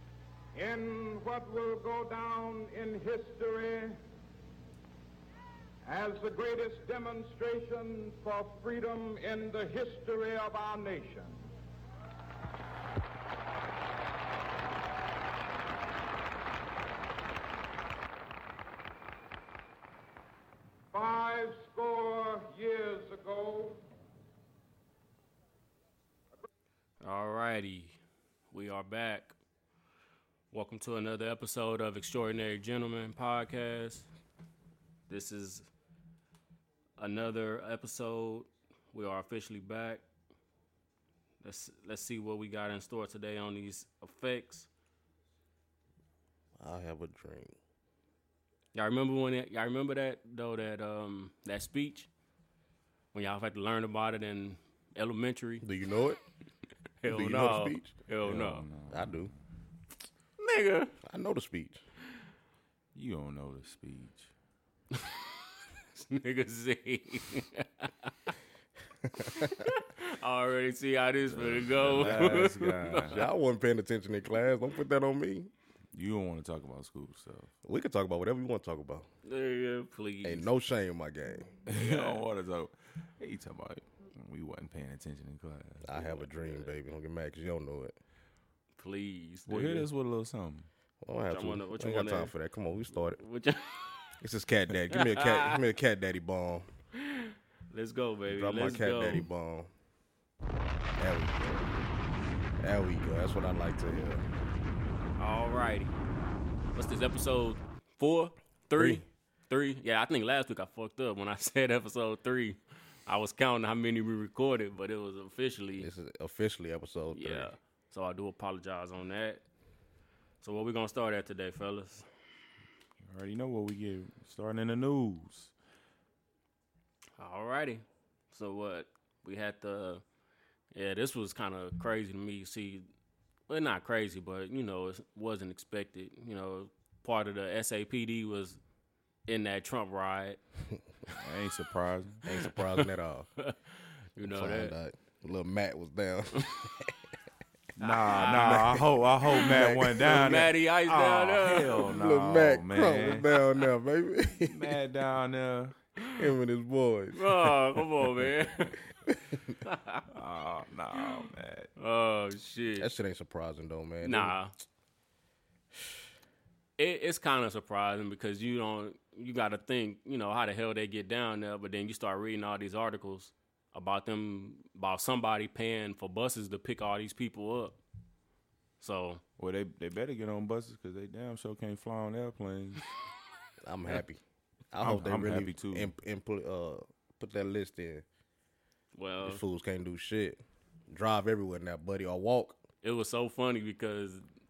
in what will go down in history as the greatest demonstration for freedom in the history of our nation. Five score years ago, All righty, we are back. Welcome to another episode of Extraordinary Gentlemen Podcast. This is another episode. We are officially back. Let's let's see what we got in store today on these effects. I'll have a drink. Y'all remember when it, y'all remember that though that um that speech when y'all had to learn about it in elementary. Do you know it? Hell do you no. know the speech? Hell, no. I do. nigga. I know the speech. You don't know the speech. Nigga Z. I already see how this gonna go. Last guy. I wasn't paying attention in class. Don't put that on me. You don't want to talk about school stuff. We can talk about whatever you want to talk about. Nigga, please. Ain't no shame in my game. you don't want to talk. Hey, you talking about we wasn't paying attention in class. I have a dream, baby. Don't get mad because you don't know it. Please. Well, nigga. here this with a little something. I don't have What to. you wanna- what you I ain't got wanna- time for that. Come on, we started. What you- It's just cat daddy. Give me a cat. give me a cat daddy bomb. Let's go, baby. Drop Let's my cat go. daddy bomb. There we go. There we go. That's what I like to hear. All righty. What's this episode four? Three? Three? Yeah, I think last week I fucked up when I said episode three. I was counting how many we recorded, but it was officially This is officially episode three. yeah. So I do apologize on that. So what we gonna start at today, fellas? You already know what we get. Starting in the news. Alrighty. So what we had to yeah, this was kind of crazy to me. See, well, not crazy, but you know, it wasn't expected. You know, part of the SAPD was in that Trump riot. That ain't surprising. Ain't surprising at all. You know Find that. out Little Matt was down. nah, nah. I hope I hope Matt went down there. Matty Ice down Aw, there. Oh, hell no, Little Mac crumbling man. down there, baby. Matt down there. Him and his boys. Oh, come on, man. Oh no, Matt. Oh shit. That shit ain't surprising though, man. Nah. It, it's kind of surprising because you don't you got to think you know how the hell they get down there, but then you start reading all these articles about them about somebody paying for buses to pick all these people up. So Well, they they better get on buses because they damn sure can't fly on airplanes. I'm happy. I I'm- hope they I'm really happy, too. imp- impl- uh, put that list in. well, Uh-huh. These fools can't do shit. Drive everywhere now, buddy, or walk. it was so funny because